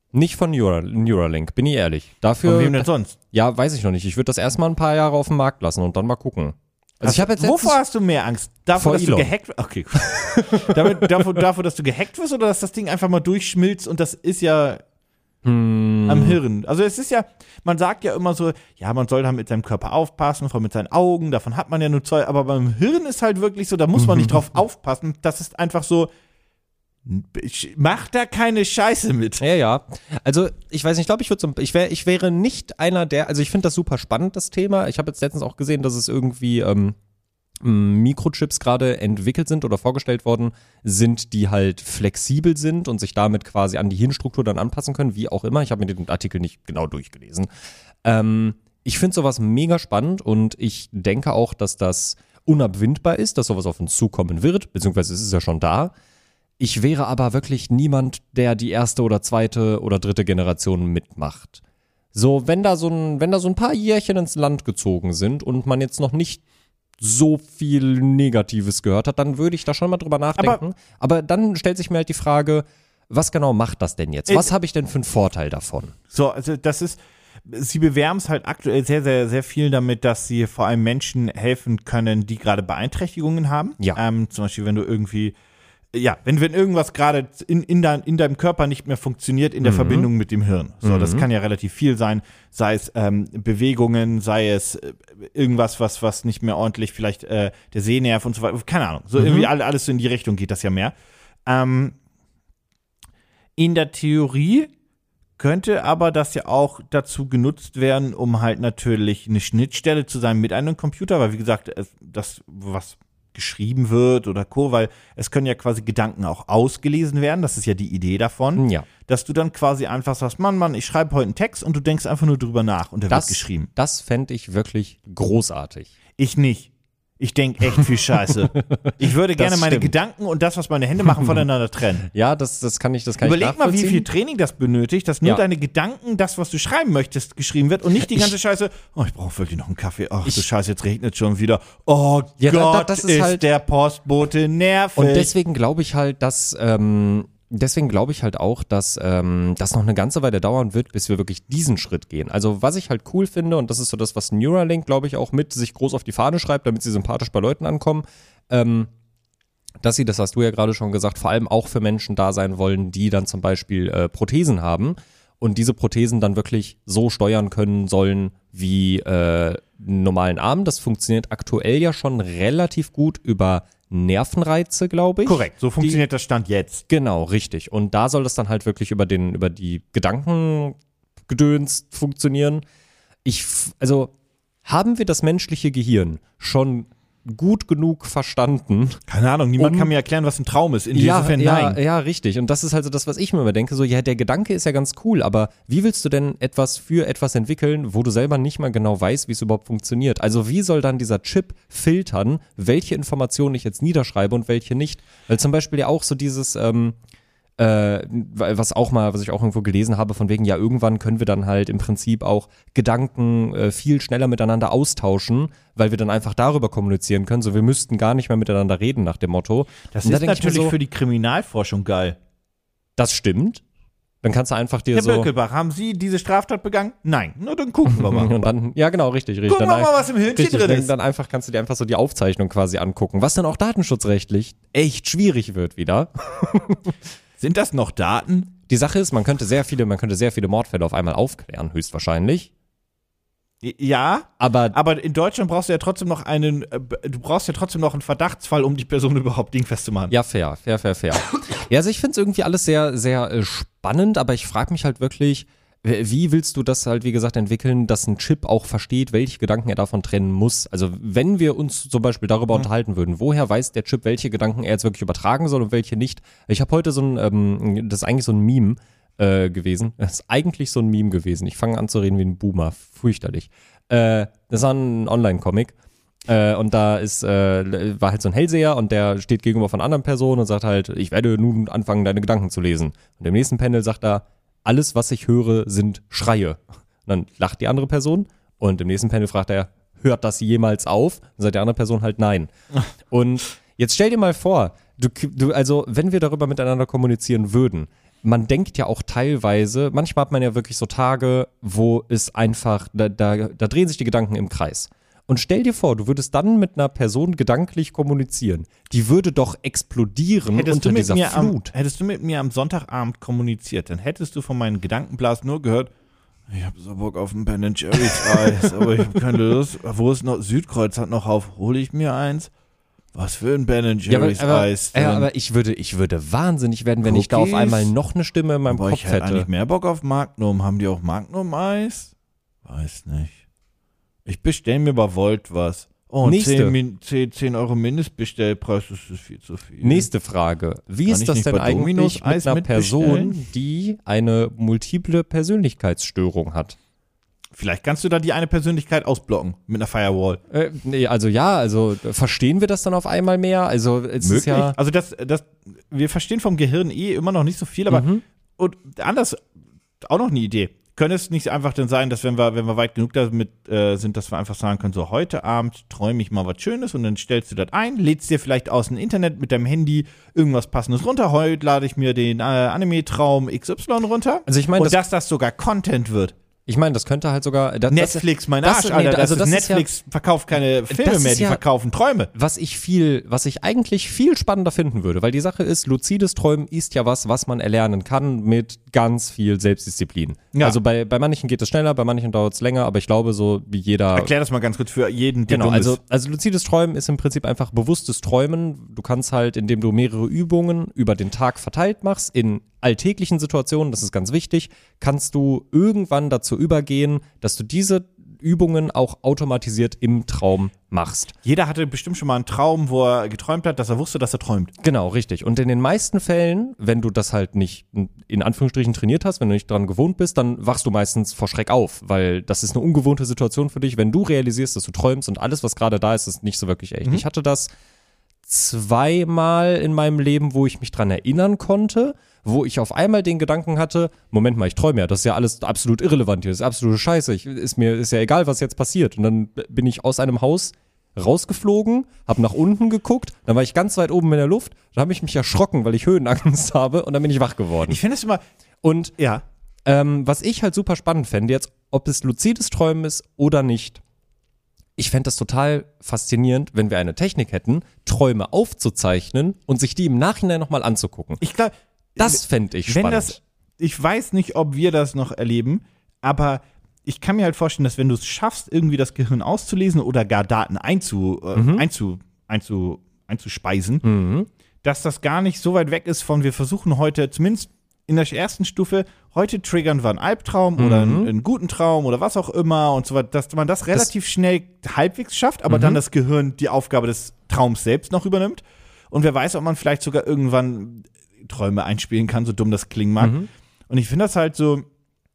Nicht von Neural Neuralink, bin ich ehrlich. Dafür. Von wem denn sonst? Ja, weiß ich noch nicht. Ich würde das erstmal ein paar Jahre auf dem Markt lassen und dann mal gucken. Also ich habe jetzt Wovor letztens- hast du mehr Angst? Davor, Vor dass du Elon. gehackt wirst? Okay, gut. Damit, davor, davor, dass du gehackt wirst oder dass das Ding einfach mal durchschmilzt und das ist ja Hm. Mhm. am Hirn. Also es ist ja, man sagt ja immer so, ja, man soll da mit seinem Körper aufpassen, vor allem mit seinen Augen, davon hat man ja nur Zeug, aber beim Hirn ist halt wirklich so, da muss man nicht drauf aufpassen. Das ist einfach so, sch- mach da keine Scheiße mit. ja, ja. Also ich weiß nicht, ich glaube, ich würde so, ich wäre, ich wäre nicht einer der, also ich finde das super spannend, das Thema. Ich habe jetzt letztens auch gesehen, dass es irgendwie ähm, m, Mikrochips gerade entwickelt sind oder vorgestellt worden sind, die halt flexibel sind und sich damit quasi an die Hirnstruktur dann anpassen können, wie auch immer. Ich habe mir den Artikel nicht genau durchgelesen. Ähm, ich finde sowas mega spannend und ich denke auch, dass das unabwindbar ist, dass sowas auf uns zukommen wird, beziehungsweise es ist ja schon da. Ich wäre aber wirklich niemand, der die erste oder zweite oder dritte Generation mitmacht. So, wenn da so ein, wenn da so ein paar Jährchen ins Land gezogen sind und man jetzt noch nicht so viel Negatives gehört hat, dann würde ich da schon mal drüber nachdenken. Aber, dann stellt sich mir halt die Frage, was genau macht das denn Äh, jetzt? Was habe ich denn für einen Vorteil davon? So, also das ist, sie bewerben es halt aktuell sehr, sehr, sehr viel damit, dass sie vor allem Menschen helfen können, die gerade Beeinträchtigungen haben. Ja. Ähm, zum Beispiel, wenn du irgendwie, ja, wenn, wenn irgendwas gerade in, in, dein, in deinem Körper nicht mehr funktioniert in der Verbindung mit dem Hirn. So, das kann ja relativ viel sein, sei es ähm, Bewegungen, sei es äh, irgendwas, was, was nicht mehr ordentlich, vielleicht äh, der Sehnerv und so weiter, keine Ahnung. So irgendwie alle, alles so in die Richtung geht das ja mehr. Ähm, in der Theorie könnte aber das ja auch dazu genutzt werden, um halt natürlich eine Schnittstelle zu sein mit einem Computer, weil wie gesagt, es- das, was geschrieben wird oder Co., weil es können ja quasi Gedanken auch ausgelesen werden, das ist ja die Idee davon, Hm, Ja. dass du dann quasi einfach sagst, Mann, Mann, ich schreibe heute einen Text und du denkst einfach nur drüber nach und der Das, wird geschrieben. das fände ich wirklich großartig. Ich nicht. Ich denke echt viel Scheiße. Ich würde gerne meine stimmt. Gedanken und das, was meine Hände machen, voneinander trennen. Ja, das, das kann ich, das kann ich Überleg mal, wie nachvollziehen. viel Training das benötigt, dass nur Ja. deine Gedanken, das, was du schreiben möchtest, geschrieben wird und nicht die Ich- ganze Scheiße, oh, ich brauche wirklich noch einen Kaffee, ach du Ich- Scheiße, jetzt regnet schon wieder. Oh Ja, da- da- Gott, das ist, ist halt- der Postbote nervig. Und deswegen glaube ich halt, dass ähm, deswegen glaube ich halt auch, dass ähm, das noch eine ganze Weile dauern wird, bis wir wirklich diesen Schritt gehen. Also was ich halt cool finde und das ist so das, was Neuralink glaube ich auch mit sich groß auf die Fahne schreibt, damit sie sympathisch bei Leuten ankommen, ähm, dass sie, das hast du ja gerade schon gesagt, vor allem auch für Menschen da sein wollen, die dann zum Beispiel äh, Prothesen haben. und diese Prothesen dann wirklich so steuern können sollen wie äh, einen normalen Arm. Das funktioniert aktuell ja schon relativ gut über Nervenreize, glaube ich. Korrekt, so funktioniert das Stand jetzt. Genau, richtig. Und da soll das dann halt wirklich über den, über die Gedankengedöns funktionieren. Ich, f- also, haben wir das menschliche Gehirn schon gut genug verstanden? Keine Ahnung, niemand Um- kann mir erklären, was ein Traum ist. Insofern ja, nein. ja, richtig. Und das ist also das, was ich mir immer denke. So, ja, der Gedanke ist ja ganz cool, aber wie willst du denn etwas für etwas entwickeln, wo du selber nicht mal genau weißt, wie es überhaupt funktioniert? Also wie soll dann dieser Chip filtern, welche Informationen ich jetzt niederschreibe und welche nicht? Weil zum Beispiel ja auch so dieses, ähm, äh, was auch mal, was ich auch irgendwo gelesen habe, von wegen, ja, irgendwann können wir dann halt im Prinzip auch Gedanken äh, viel schneller miteinander austauschen, weil wir dann einfach darüber kommunizieren können. So, wir müssten gar nicht mehr miteinander reden nach dem Motto. Das Und da ist denk ich mir natürlich so- für die Kriminalforschung geil. das stimmt, dann kannst du einfach dir Herr so. Birkelbach, haben Sie diese Straftat begangen? Nein. Na, dann gucken wir mal. Und dann, ja, genau, richtig, richtig. Gucken Dann wir mal, ein- was im Hühnchen richtig, drin dann, ist. Dann einfach kannst du dir einfach so die Aufzeichnung quasi angucken, was dann auch datenschutzrechtlich echt schwierig wird wieder. Sind das noch Daten? Die Sache ist, man könnte sehr viele, man könnte sehr viele Mordfälle auf einmal aufklären, höchstwahrscheinlich. Ja, Aber aber in Deutschland brauchst du ja trotzdem noch einen, äh, du brauchst ja trotzdem noch einen Verdachtsfall, um die Person überhaupt dingfest zu machen. Ja, fair, fair, fair, fair. ja, also ich finde es irgendwie alles sehr, sehr äh, spannend, aber ich frage mich halt wirklich, w- wie willst du das halt, wie gesagt, entwickeln, dass ein Chip auch versteht, welche Gedanken er davon trennen muss? Also wenn wir uns zum Beispiel darüber unterhalten würden, woher weiß der Chip, welche Gedanken er jetzt wirklich übertragen soll und welche nicht? Ich habe heute so ein, ähm, das ist eigentlich so ein Meme äh, gewesen. Das ist eigentlich so ein Meme gewesen. Ich fange an zu reden wie ein Boomer. Fürchterlich. Äh, das war ein Online-Comic. Äh, und da ist, äh, war halt so ein Hellseher und der steht gegenüber von anderen Personen und sagt halt, ich werde nun anfangen, deine Gedanken zu lesen. Und im nächsten Panel sagt er, alles, was ich höre, sind Schreie. Und dann lacht die andere Person und im nächsten Panel fragt er, hört das jemals auf? Und sagt die andere Person halt nein. Und jetzt stell dir mal vor, du, du, also wenn wir darüber miteinander kommunizieren würden, man denkt ja auch teilweise, manchmal hat man ja wirklich so Tage, wo es einfach, da, da, da drehen sich die Gedanken im Kreis. Und stell dir vor, du würdest dann mit einer Person gedanklich kommunizieren. Die würde doch explodieren Hättest unter du, mit dieser mir am, Flut. hättest du mit mir am Sonntagabend kommuniziert, dann hättest du von meinen Gedankenblasen nur gehört, ich habe so Bock auf ein Ben Jerry's Eis, aber ich habe keine Lust. Wo ist noch Südkreuz hat noch auf, hole ich mir eins? Was für ein Ben Jerry's aber, aber, Eis. ja, denn? aber ich würde, ich würde wahnsinnig werden, wenn ich da auf Cookies? einmal noch eine Stimme in meinem Boah, Kopf ich hätte hätte. eigentlich mehr Bock auf Magnum. Haben die auch Magnum-Eis? Weiß nicht. Ich bestelle mir bei Volt was. Oh, Nächste. 10, Min- 10, 10 Euro Mindestbestellpreis, das ist viel zu viel. Nächste Frage. Wie Kann ich ist das nicht denn bei Domino's eigentlich mit Eis einer Person, mitbestellen? die eine multiple Persönlichkeitsstörung hat? Vielleicht kannst du da die eine Persönlichkeit ausblocken mit einer Firewall. Äh, nee, also ja, also äh, verstehen wir das dann auf einmal mehr? Also es ist ja. Also das, das, wir verstehen vom Gehirn eh immer noch nicht so viel, aber Mhm. und anders auch noch eine Idee. Könnte es nicht einfach denn sein, dass wenn wir, wenn wir weit genug damit äh, sind, dass wir einfach sagen können, so heute Abend träume ich mal was Schönes und dann stellst du das ein, lädst dir vielleicht aus dem Internet mit deinem Handy irgendwas Passendes runter. Heute lade ich mir den äh, Anime-Traum XY runter. Also ich meine, und dass das, das sogar Content wird. ich meine, das könnte halt sogar. Das, das, Netflix, mein das- Arsch, nee, Alter. das also ist das ist ja- Netflix verkauft keine Filme ist mehr, die ja- Genau. verkaufen Träume. was ich viel, was ich eigentlich viel spannender finden würde, weil die Sache ist, luzides Träumen ist ja was, was man erlernen kann mit ganz viel Selbstdisziplin. Ja. Also bei, bei manchen geht es schneller, bei manchen dauert es länger, aber ich glaube, so wie jeder. Erklär das mal ganz kurz für jeden, der Genau, dumm also, ist. also luzides Träumen ist im Prinzip einfach bewusstes Träumen. Du kannst halt, indem du mehrere Übungen über den Tag verteilt machst, in alltäglichen Situationen, das ist ganz wichtig, kannst du irgendwann dazu übergehen, dass du diese Übungen auch automatisiert im Traum machst. Jeder hatte bestimmt schon mal einen Traum, wo er geträumt hat, dass er wusste, dass er träumt. Genau, richtig. Und in den meisten Fällen, wenn du das halt nicht in Anführungsstrichen trainiert hast, wenn du nicht dran gewohnt bist, dann wachst du meistens vor Schreck auf, weil das ist eine ungewohnte Situation für dich, wenn du realisierst, dass du träumst und alles, was gerade da ist, ist nicht so wirklich echt. Ich hatte das zweimal in meinem Leben, wo ich mich dran erinnern konnte, wo ich auf einmal den Gedanken hatte, Moment mal, ich träume ja, das ist ja alles absolut irrelevant hier, das ist absolute Scheiße, ich, ist mir ist ja egal, was jetzt passiert. Und dann b- bin ich aus einem Haus rausgeflogen, habe nach unten geguckt, dann war ich ganz weit oben in der Luft, dann habe ich mich erschrocken, weil ich Höhenangst habe und dann bin ich wach geworden. Ich finde es immer, Und ja, ähm, was ich halt super spannend fände, jetzt, ob es luzides Träumen ist oder nicht. Ich fände das total faszinierend, wenn wir eine Technik hätten, Träume aufzuzeichnen und sich die im Nachhinein nochmal anzugucken. ich glaube, Das fände ich wenn spannend. das, ich weiß nicht, ob wir das noch erleben, aber ich kann mir halt vorstellen, dass wenn du es schaffst, irgendwie das Gehirn auszulesen oder gar Daten einzu, äh, einzu, einzu, einzuspeisen, dass das gar nicht so weit weg ist von, wir versuchen heute, zumindest in der ersten Stufe, heute triggern wir einen Albtraum oder einen, einen guten Traum oder was auch immer und so weiter, dass man das relativ schnell halbwegs schafft, aber dann das Gehirn die Aufgabe des Traums selbst noch übernimmt. Und wer weiß, ob man vielleicht sogar irgendwann Träume einspielen kann, so dumm das klingen mag. Und ich finde das halt so,